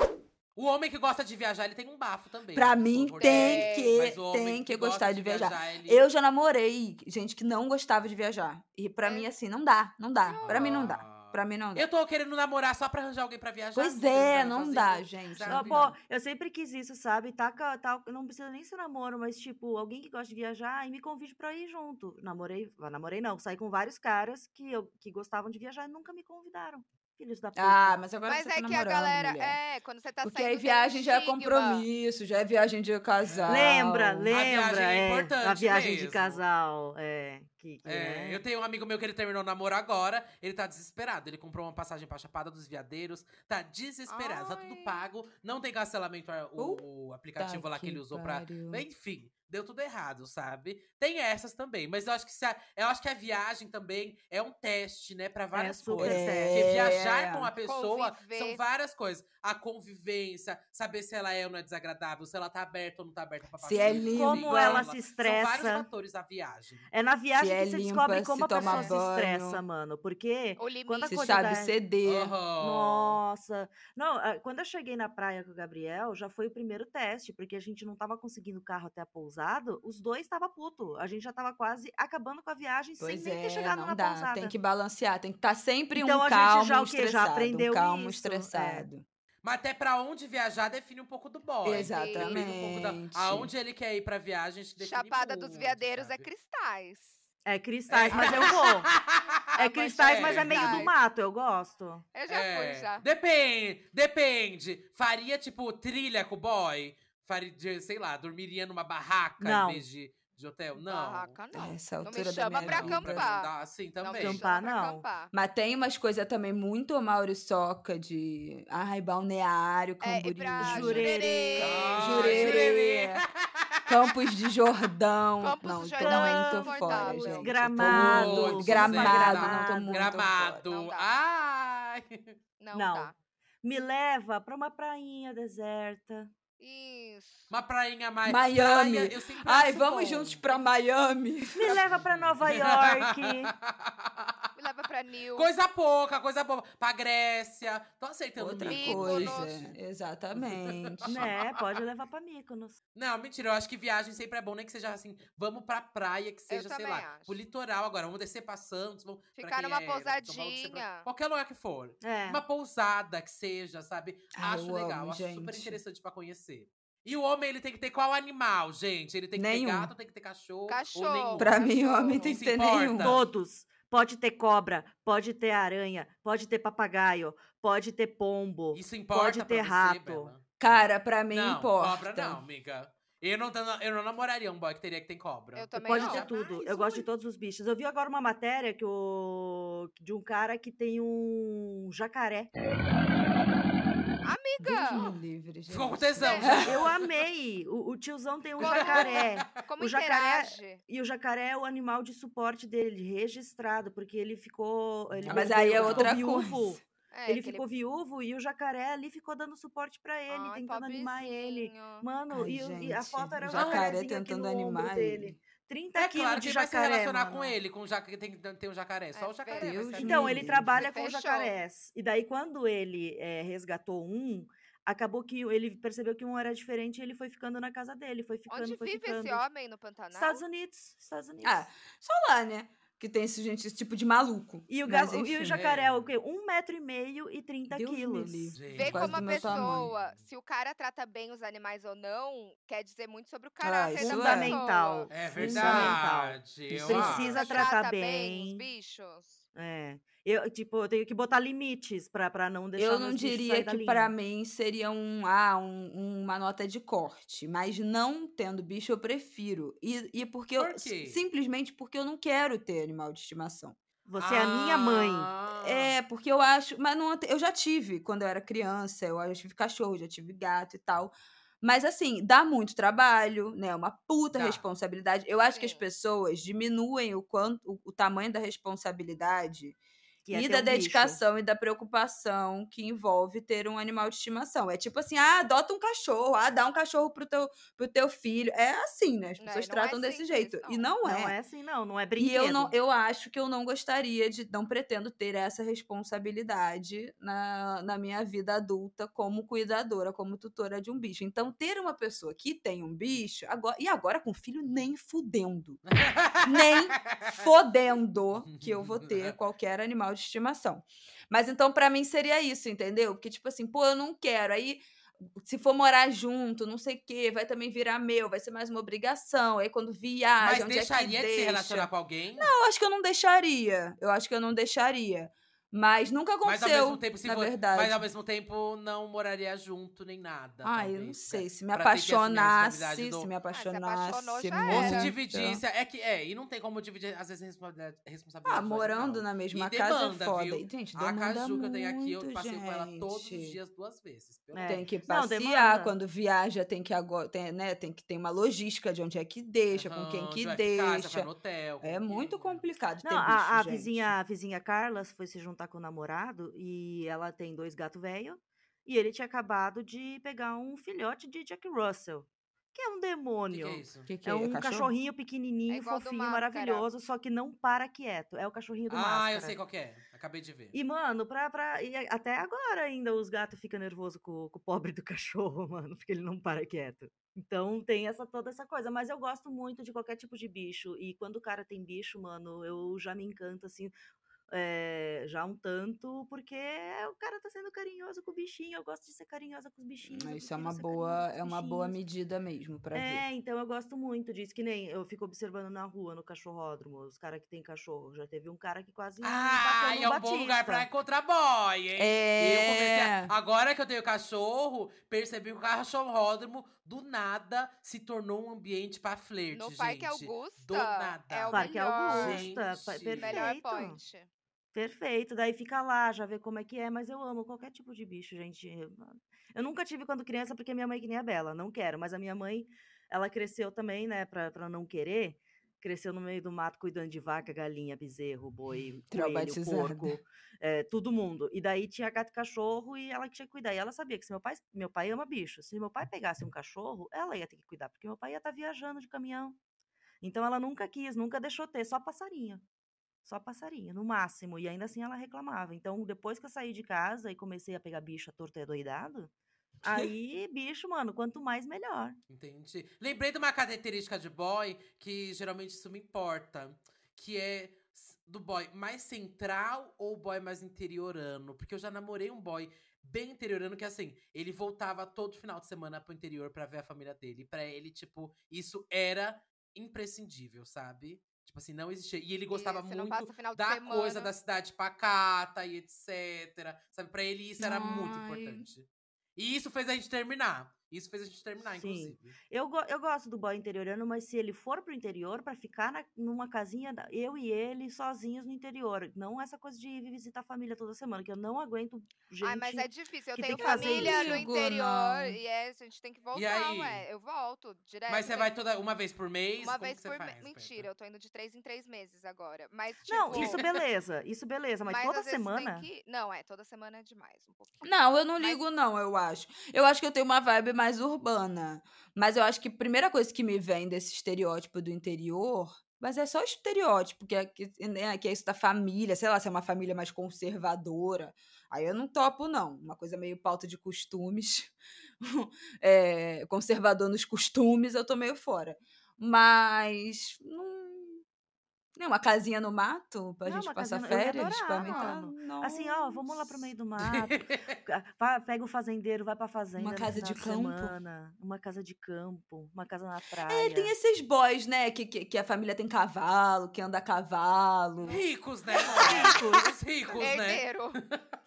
O homem que gosta de viajar, ele tem um bafo também. Pra Eu mim, concordo. tem que, Mas o homem tem que gosta gostar de viajar. ele- Eu já namorei gente que não gostava de viajar. E pra É. mim, assim, não dá, não dá. Pra mim, não dá. Ah. Pra mim, não dá. Eu tô querendo namorar só pra arranjar alguém pra viajar. Pois tô querendo é, viajar não sozinho. dá, gente. já Não vi. dá. Ó, pô, eu sempre quis isso, sabe? Taca, tal, não precisa nem ser namoro, mas tipo, alguém que gosta de viajar e me convide pra ir junto. Namorei, ah, namorei não, saí com vários caras que, eu, que gostavam de viajar e nunca me convidaram. Filhos da puta. Ah, mas agora Mas você é tá que a namorando, galera. mulher. É, quando você tá Porque saindo. aí tem um viagem já é estigma. compromisso, já é viagem de casal. lembra, lembra. viagem é a importante viagem de mesmo. casal. É, que, que, É, né? eu tenho um amigo meu que ele terminou o namoro agora, ele tá desesperado. Ele comprou uma passagem pra Chapada dos Veadeiros, tá desesperado, tá tudo Ai. pago, não tem cancelamento a- o, o aplicativo Tá lá que ele usou pra. pariu. Enfim, deu tudo errado, sabe? Tem essas também, mas eu acho que se a, eu acho que a viagem também é um teste, né, pra várias é super coisas. teste. Porque É. viajar com a pessoa Conviver. são várias coisas. A convivência, saber se ela é ou não é desagradável, se ela tá aberta ou não tá aberta pra Se é parceiro, limpa. Como ela se São vários estressa. fatores da viagem. É na viagem Se é que você limpa, descobre se como a toma pessoa banho. se estressa, mano. Porque O limite. Quando a Se coisa sabe dá- ceder. Aham. Nossa! Não, ah, quando eu cheguei na praia com o Gabriel, já foi o primeiro teste, porque a gente não tava conseguindo o carro até a pousada, os dois estavam puto. A gente já tava quase acabando com a viagem Pois sem nem ter é, chegado não na dá. pousada. Tem que balancear, tem que estar sempre Então, um a gente calmo, já um o quê? Já estressado. aprendeu um calmo, isso, é. estressado. Mas até pra onde viajar define um pouco do boy. Exatamente. Define um pouco da, aonde ele quer ir pra viagem, a gente define Chapada dos muito, Veadeiros é sabe? cristais. É cristais, mas eu vou. É cristais, mas é meio do cristais. mato, eu gosto. Eu já É, fui, já. Depende, depende. Faria, tipo, trilha com o boy? Faria, de- sei lá, dormiria numa barraca Não. em vez de, de hotel? Não. Barraca, A não. Essa Não me altura da chama minha pra vida. acampar. Não dá assim Não também. me chama É, Acampar, pra não. acampar. Mas tem umas coisas também muito mauriçoca de. Ai, balneário, É, e Camboriú. pra Jurerê. Jurerê. Ah, Jurerê. Campos de Jordão. Campos não, de então Jordão é aí tô fora, insuportável. gente. Eu tô Gramado, muito- Todos, gramado, não tô Gramado. muito fora. Gramado. Não dá. Ai! Não, Não. dá. Me leva pra uma prainha deserta. Isso. Uma prainha mais. Miami. Praia, eu sempre Ai, acho vamos bom. juntos pra Miami. Me leva pra Nova York. Me leva pra Nil. coisa pouca, coisa boa. Pra Grécia. Tô aceitando Outra mico. coisa. Mykonos. Exatamente. né? Pode levar pra Mykonos. Não, mentira. Eu acho que viagem sempre é bom, nem que seja assim. Vamos pra praia, que seja, sei também lá, acho. pro litoral agora. Vamos descer pra Santos. Vamos, pra Ficar quem numa é São Paulo, descer pra- pousadinha. Qualquer lugar que for. É. Uma pousada que seja, sabe? Ai, acho eu legal, amo, acho super gente. interessante pra conhecer. E o homem, ele tem que ter qual animal, gente? Ele tem que Nenhum. ter gato, tem que ter cachorro. Cachorro. Ou nenhum. Pra mim, o homem Não tem que se ter importa. nenhum. Tá. Todos. Pode ter cobra, pode ter aranha, pode ter papagaio, pode ter pombo. Isso importa Pode ter pra você, rato. Bela? Cara, pra mim não, importa. cobra não, amiga. Eu não, tô- eu não namoraria um boy que teria que tem cobra. Eu também Pode não. ter tudo. Jamais, Eu gosto de ui. todos os bichos. Eu vi agora uma matéria que o... de um cara que tem um jacaré. Deus Amiga, me livre, gente. Ficou com tesão. É. gente. Eu amei. O, o tiozão tem um é? Como- jacaré. como O jacaré- interage? E o jacaré é o animal de suporte dele, registrado, porque ele ficou. Ele Ah, Mas aí é ficou outra viúvo. coisa. É, Ele que ficou viúvo e o jacaré ali ficou dando suporte pra ele, Ai, tentando animar ele. é pobrezinho. Mano, Ai, e, o- e a gente, foto era o o jacaré jacarezinho tentando aqui no ombro animar dele. ele. 30 É quilos claro, de quem vai se tá jacaré. relacionar mano. com ele, com o jaca- que tem, tem um jacaré? Só É o jacaré. vai feio. se Então, amar. ele Hum. trabalha com Fechou. jacarés. E daí, quando ele eh, resgatou um, acabou que ele percebeu que um era diferente e ele foi ficando na casa dele. Foi ficando, Onde foi vive ficando. esse homem no Pantanal? Estados Unidos. Estados Unidos. Ah, só lá, né? Que tem esse, gente, esse tipo de maluco. E o, Mas, ga- o- e o enfim. jacaré, é. o quê? Um metro e meio e 30 Deus me quilos. livre. Gente, Vê quase como a do meu tamanho. pessoa, se o cara trata bem os animais ou não, quer dizer muito sobre o Ah, caráter isso da é. Fundamental. pessoa. É Fundamental. verdade. eu Precisa acho. tratar os bem. bichos. É. Eu, tipo, eu tenho que botar limites pra, pra não deixar Eu não meus bichos diria sair da que linha. pra mim seria um, ah, um- uma nota de corte, mas não tendo bicho eu prefiro. E, e porque eu Por quê? simplesmente porque eu não quero ter animal de estimação. Você é a minha mãe. Ah. É, porque eu acho, mas não eu já tive quando eu era criança, eu já tive cachorro, já tive gato e tal. Mas assim, dá muito trabalho, né? Uma puta Dá. responsabilidade. Eu acho que as Sim. pessoas diminuem o quanto o, o tamanho da responsabilidade Ia e é ter da um bicho. dedicação e da preocupação que envolve ter um animal de estimação. É tipo assim, ah, adota um cachorro, ah, dá um cachorro pro teu, pro teu filho. É assim, né? As Não, pessoas e não é tratam desse simples, jeito. E não é. Não é assim, não. Não é E brinquedo. eu, não, eu acho que eu não gostaria de, não pretendo ter essa responsabilidade na, na minha vida adulta como cuidadora, como tutora de um bicho. Então, ter uma pessoa que tem um bicho, agora, e agora com filho, nem fudendo. Nem fodendo que eu vou É. ter qualquer animal de estimação. Mas então, pra mim, seria isso, entendeu? Porque, tipo assim, pô, eu não quero. Aí, se for morar junto, não sei o quê, vai também virar meu, vai ser mais uma obrigação. Aí, quando viaja, Mas onde é que deixaria de se deixa? relacionar com alguém? Eu acho que eu não deixaria. Eu acho que eu não deixaria. Mas nunca aconteceu. mas ao mesmo tempo, se na vo- verdade. Mas ao mesmo tempo, não moraria junto nem nada. Ai, eu talvez, não né? sei. Se me Pra ter que assumir a apaixonasse, responsabilidade do- se Ah, me se apaixonasse. apaixonou, já muito. Ou Era. se Ah, dividisse. É que é, e não tem como dividir, às vezes, responsabilidade. responsabilidade Ah, do morando animal. na mesma E casa demanda, é foda. viu? E, gente, A demanda Caju que eu tenho aqui, eu muito, passei com ela todos os gente. dias, duas vezes. pelo É. Tem que Não, passear, demanda. quando viaja tem que agora, tem, né, tem que ter uma logística de onde é que deixa, com quem Aham, que vai ficar, tá, você vai deixa. no hotel, com é quem, muito né? complicado ter Não, é bicho, a, a gente. vizinha, a vizinha Carla foi se juntar com o namorado e ela tem dois gato velho e ele tinha acabado de pegar um filhote de Jack Russell, que é um O que que demônio. é isso? Que que é, um cachorro? cachorrinho pequenininho, É igual do fofinho, Máscara. maravilhoso, só que não para quieto. É o cachorrinho do ah, máscara. eu sei qual que é. Acabei de ver. E, mano, pra, pra, e a- até agora ainda os gatos ficam nervosos com, com o pobre do cachorro, mano, porque ele não para quieto. Então tem essa toda essa coisa. Mas eu gosto muito de qualquer tipo de bicho. E quando o cara tem bicho, mano, eu já me encanto, assim, eh, já um tanto, porque o cara tá sendo carinhoso com o bichinho. Eu gosto de ser carinhosa com os bichinhos. eu Isso é prefiro uma ser boa, carinhosa com os é uma boa bichinhos. medida mesmo pra ver. É, então eu gosto muito disso. Que nem eu fico observando na rua, no cachorródromo, os caras que tem cachorro. Já teve um cara que quase Ah, bateu e no é um bom lugar pra Batista. encontrar boy, hein? E Eu comecei É. a... Agora que eu tenho cachorro, percebi que o cachorródromo do nada se tornou um ambiente pra flerte, No gente. é Parque Augusta. do nada. É o Parque melhor. Augusta, pa- Gente. Melhor perfeito. point. Perfeito, daí fica lá, já vê como é que é, mas eu amo qualquer tipo de bicho, gente. Eu- ah, Eu nunca tive quando criança, porque minha mãe é que nem a Bela, não quero, mas a minha mãe, ela cresceu também, né, pra, pra não querer, cresceu no meio do mato cuidando de vaca, galinha, bezerro, boi, coelho, Traumatizada. porco, é, todo mundo. E daí tinha gato e cachorro e ela que tinha que cuidar. E ela sabia que se meu pai, meu pai ama bicho, se meu pai pegasse um cachorro, ela ia ter que cuidar, porque meu pai ia estar viajando de caminhão. Então ela nunca quis, nunca deixou ter, só passarinho. Só passarinho, no máximo. E ainda assim ela reclamava. Então, depois que eu saí de casa e comecei a pegar bicho à torta e doidado, aí, bicho, mano, quanto mais melhor. Entendi. Lembrei de uma característica de boy que geralmente isso me importa. Que é s- do boy mais central ou boy mais interiorano. Porque eu já namorei um boy bem interiorano que, assim, ele voltava todo final de semana pro interior pra ver a família dele. Pra ele, tipo, isso era imprescindível, sabe? Tipo assim, não existia. E ele gostava Isso, não muito passa final de da semana. coisa da cidade pacata e etc. Sabe, pra ele isso era muito Ai. importante. E isso fez a gente terminar. Isso fez a gente terminar, Sim. inclusive. Eu, go- eu gosto do boy interiorano, mas se ele for pro interior, pra ficar na- numa casinha, da- eu e ele sozinhos no interior. Não essa coisa de ir visitar a família toda semana, que eu não aguento gente. Ai, mas é difícil. Eu que tenho tem que fazer família no isso. interior Não. e é, a gente tem que voltar, aí? ué. Eu volto direto. Mas você tem- vai toda uma vez por mês? É, uma Como vez que você por faz, mês. Mentira, eu tô indo de três em três meses agora. Mas, tipo, Não, isso beleza, isso beleza, mas, toda às vezes tem semana. que- Não, é, toda semana é demais, um pouquinho. Não, eu não Mas- ligo, não, eu acho. Eu acho que eu tenho uma vibe mais urbana. Mas eu acho que a primeira coisa que me vem desse estereótipo do interior. Mas é só estereótipo, que é, que, né, que é isso da família, sei lá, se é uma família mais conservadora. Aí eu não topo, não. Uma coisa meio pauta de costumes. é, conservador nos costumes, eu tô meio fora. Mas. Não, não, uma casinha no mato pra Não, gente uma passar casinha no- eu ia férias, pra adorar, mim tá. Assim, ó, vamos lá pro nossa. meio do mato, Ca- vai- pega o fazendeiro, vai pra fazenda. no casa final de campo. Semana, uma casa de campo, uma casa na praia. É, tem esses boys, né? Que, que, que a família tem cavalo, que anda a cavalo. Ricos, né? amor? Os ricos, né? Herdeiro.